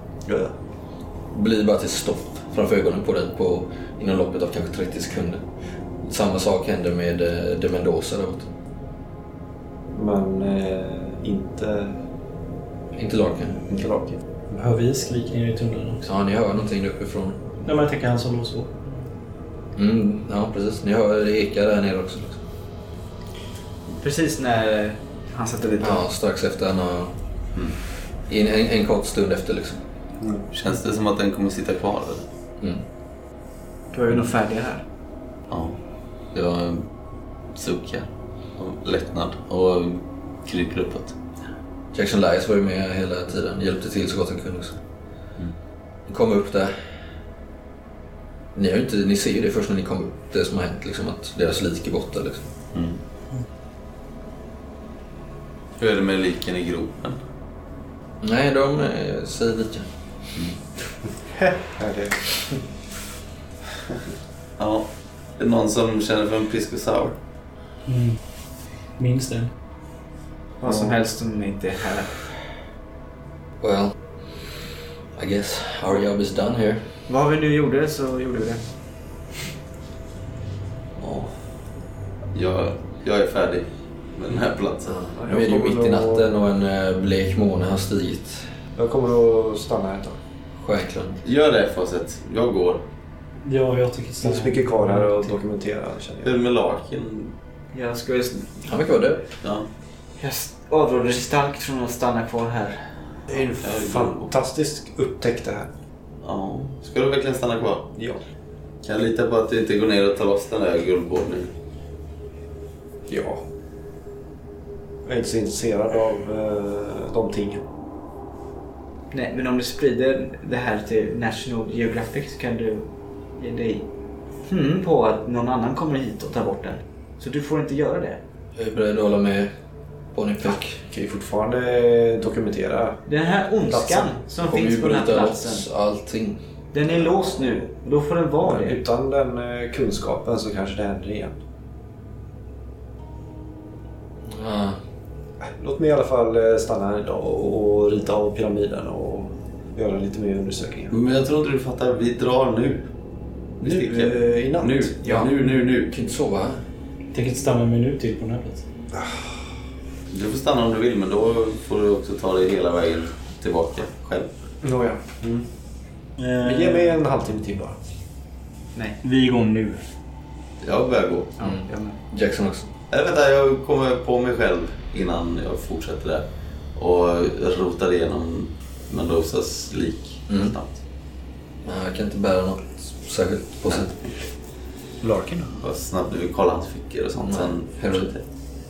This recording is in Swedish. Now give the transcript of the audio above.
ja. blir bara till stoff framför ögonen på dig på, inom loppet av kanske 30 sekunder. Samma sak händer med eh, de Mendoza där borta. Men eh, inte, Inte Larkin. inte Larkin. Hör vi skrik nere i tunneln också? Ja, ni hör någonting där uppifrån. Nej, men jag tänker han som låg så. Mm, ja, precis. Ni hör det ekar där nere också. Liksom. Precis när eh, han satte dit Ja, strax efter han har... In, en, en kort stund efter liksom. Känns det som att den kommer sitta kvar? Eller? Mm. Då är vi nog färdiga här. Ja. Jag suckar av lättnad och kryper uppåt. Jackson Lyles var ju med hela tiden. Hjälpte till så gott han kunde också. Ni kom upp där. Ni, har ju inte, ni ser ju det först när ni kom upp, det som har hänt. Liksom, att deras lik är borta. Liksom. Mm. Hur är det med liken i gropen? Nej, de eh, säger lika. Är det? Ja. Är det någon som känner för en pisco sour? Mm. Minns den. Vad som helst som inte är här. Well, I guess our job is done here. Vad vi nu gjorde så gjorde vi det. Ja. Jag, jag är färdig med den här platsen. Nu är det ju mitt i natten och en eh, blek måne har stigit. Jag kommer att stanna här ett tag. Stjärnklund. Gör det Fawcett. Jag går. Ja, jag tycker Det finns stanna. mycket kvar här att dokumentera känner Hur jag. är det med Larkin? Jag, ska, Han verkar vara död. Ja. jag avråder starkt från att stanna kvar här. Det är en fantastisk upptäckt det här. ja. Ska du verkligen stanna kvar? Ja. Kan jag lita på att du inte går ner och tar loss den där guldborden? Ja. Jag är inte så intresserad av eh, de tingen. Nej, men om du sprider det här till National Geographic så kan du ge dig hmm på att någon annan kommer hit och tar bort den. Så du får inte göra det. Jag är beredd att hålla med Bonnie Peck. Jag kan ju fortfarande eh, dokumentera. Den här ondskan Platsen som Kommer finns ju på den här bryta platsen. loss allting. Den är låst nu. och Då får den vara det. Utan den eh, kunskapen så kanske det händer igen. Ah, Låt mig i alla fall eh, stanna här idag och, och rita av pyramiden och göra lite mer undersökningar. Men jag tror inte du fattar. Vi drar nu. Vi sticker. Nu, eh, i natt. Nu. Ja. Nu, nu, nu. du kan inte sova här. Tänker inte stanna en minut till på den här platsen. Du får stanna om du vill men då får du också ta dig hela vägen tillbaka själv. Nåja. Mm. Men Ge mig en halvtimme till bara. Vi är igång nu. Jag börjar gå. Jackson också. Eller vänta, jag kommer på mig själv innan jag fortsätter där. Och rotar igenom Mendozas lik Mm. snabbt. Nej, jag kan inte bära något särskilt på sig. Larkin då? Vad snabbt du vill kolla hans fickor och sånt. Sen Mm. fortsätter